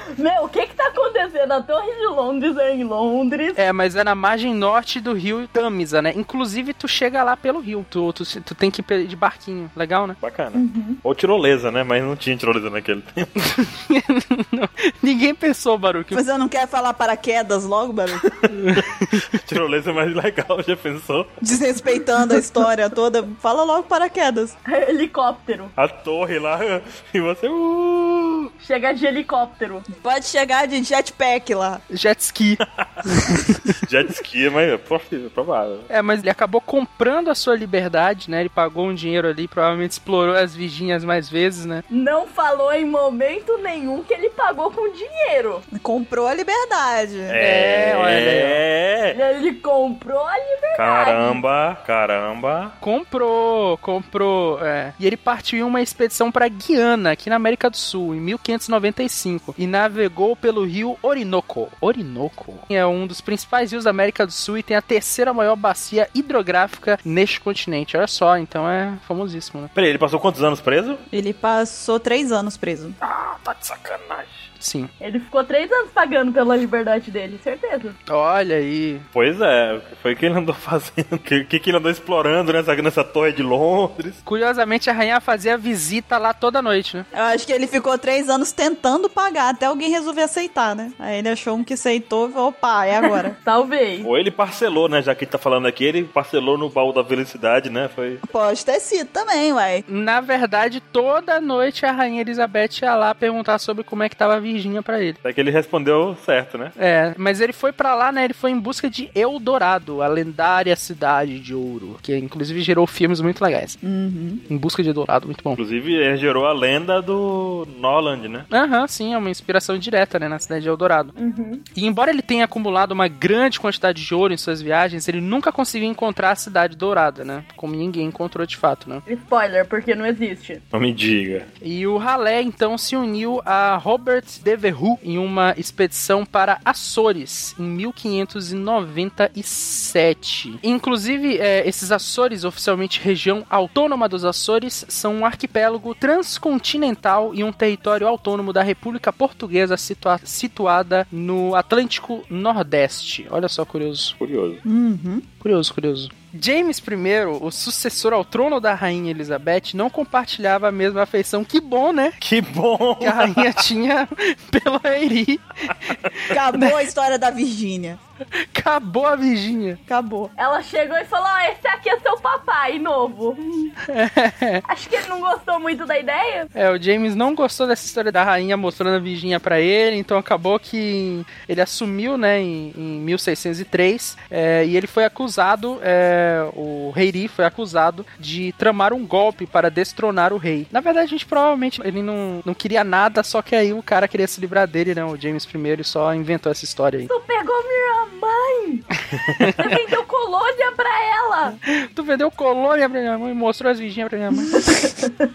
Meu, o que que tá acontecendo? A Torre de Londres é em Londres. É, mas é na margem norte do rio Tamisa, né? Inclusive, tu chega lá pelo rio. Tu, tu, tu tem que ir pe- de barquinho. Legal, né? Bacana. Ou tirolesa, né? Mas não tinha tirolesa naquele tempo. Não, ninguém pensou, Baruque. Mas eu não quero falar paraquedas logo, Baru? tirolesa é mais legal, já pensou? Desrespeitando a história toda. Fala logo paraquedas. Helicóptero. A torre lá e você. Uh, Chega de helicóptero. Pode chegar de jetpack lá. Jet ski. jet ski, mas é possível, provável. É, mas ele acabou comprando a sua liberdade, né? Ele pagou um dinheiro ali, provavelmente explorou as virginhas mais vezes, né? Não falou em momento nenhum que ele pagou com dinheiro. Comprou a liberdade. É, olha aí, ó. é. Ele comprou a liberdade. Caramba, caramba. Comprou, comprou, é. E ele partiu em uma expedição pra Guiana, aqui na América do Sul, em 1595, e navegou pelo rio Orinoco. Orinoco é um dos principais rios da América do Sul e tem a terceira maior bacia hidrográfica neste continente. Olha só, então é famosíssimo, né? Peraí, ele passou quantos anos preso? Ele passou três anos preso. Ah, tá de sacanagem. Sim. Ele ficou três anos pagando pela liberdade dele, certeza. Olha aí. Pois é, o que foi que ele andou fazendo? O que, que que ele andou explorando nessa, nessa torre de Londres? Curiosamente, a rainha fazia visita lá toda noite, né? Eu acho que ele ficou três anos tentando pagar, até alguém resolver aceitar, né? Aí ele achou um que aceitou e falou, opa, é agora. Talvez. Ou ele parcelou, né? Já que ele tá falando aqui, ele parcelou no baú da felicidade, né? Foi. Pode ter sido também, uai. Na verdade, toda noite a rainha Elizabeth ia lá perguntar sobre como é que tava a Virgínia pra ele. Até É que ele respondeu certo, né? É, mas ele foi pra lá, né? Ele foi em busca de Eldorado, a lendária cidade de ouro, que inclusive gerou filmes muito legais. Em busca de Eldorado, muito bom. Inclusive, ele gerou a lenda do Noland, né? Aham, sim, é uma inspiração direta, né, na cidade de Eldorado. E embora ele tenha acumulado uma grande quantidade de ouro em suas viagens, ele nunca conseguiu encontrar a cidade dourada, né? Como ninguém encontrou de fato, né? Spoiler, porque não existe. Não me diga. E o Halé então se uniu a Robert de Verru em uma expedição para Açores em 1597. Inclusive, é, esses Açores, oficialmente região autônoma dos Açores, são um arquipélago transcontinental e um território autônomo da República Portuguesa situa- situada no Atlântico Nordeste. Olha só, curioso. Curioso. Curioso, curioso. James I, o sucessor ao trono da rainha Elizabeth, não compartilhava a mesma afeição. Que bom, né? Que bom! que a rainha tinha pela Eri. Acabou a história da Virgínia. Acabou a Virgínia. Acabou. Ela chegou e falou: Ó, esse aqui é seu papai novo. Acho que ele não gostou muito da ideia. É, o James não gostou dessa história da rainha mostrando a Virgínia pra ele, então acabou que ele assumiu, né, em, em 1603, é, e ele foi acusado, é, o rei Ri foi acusado de tramar um golpe para destronar o rei. Na verdade, a gente provavelmente, ele não, não queria nada, só que aí o cara queria se livrar dele, né, o James I só inventou essa história aí. Tu pegou minha mãe! Você vendeu colônia pra ela! Tu vendeu colônia pra minha mãe, mostrou as virginhas pra minha mãe.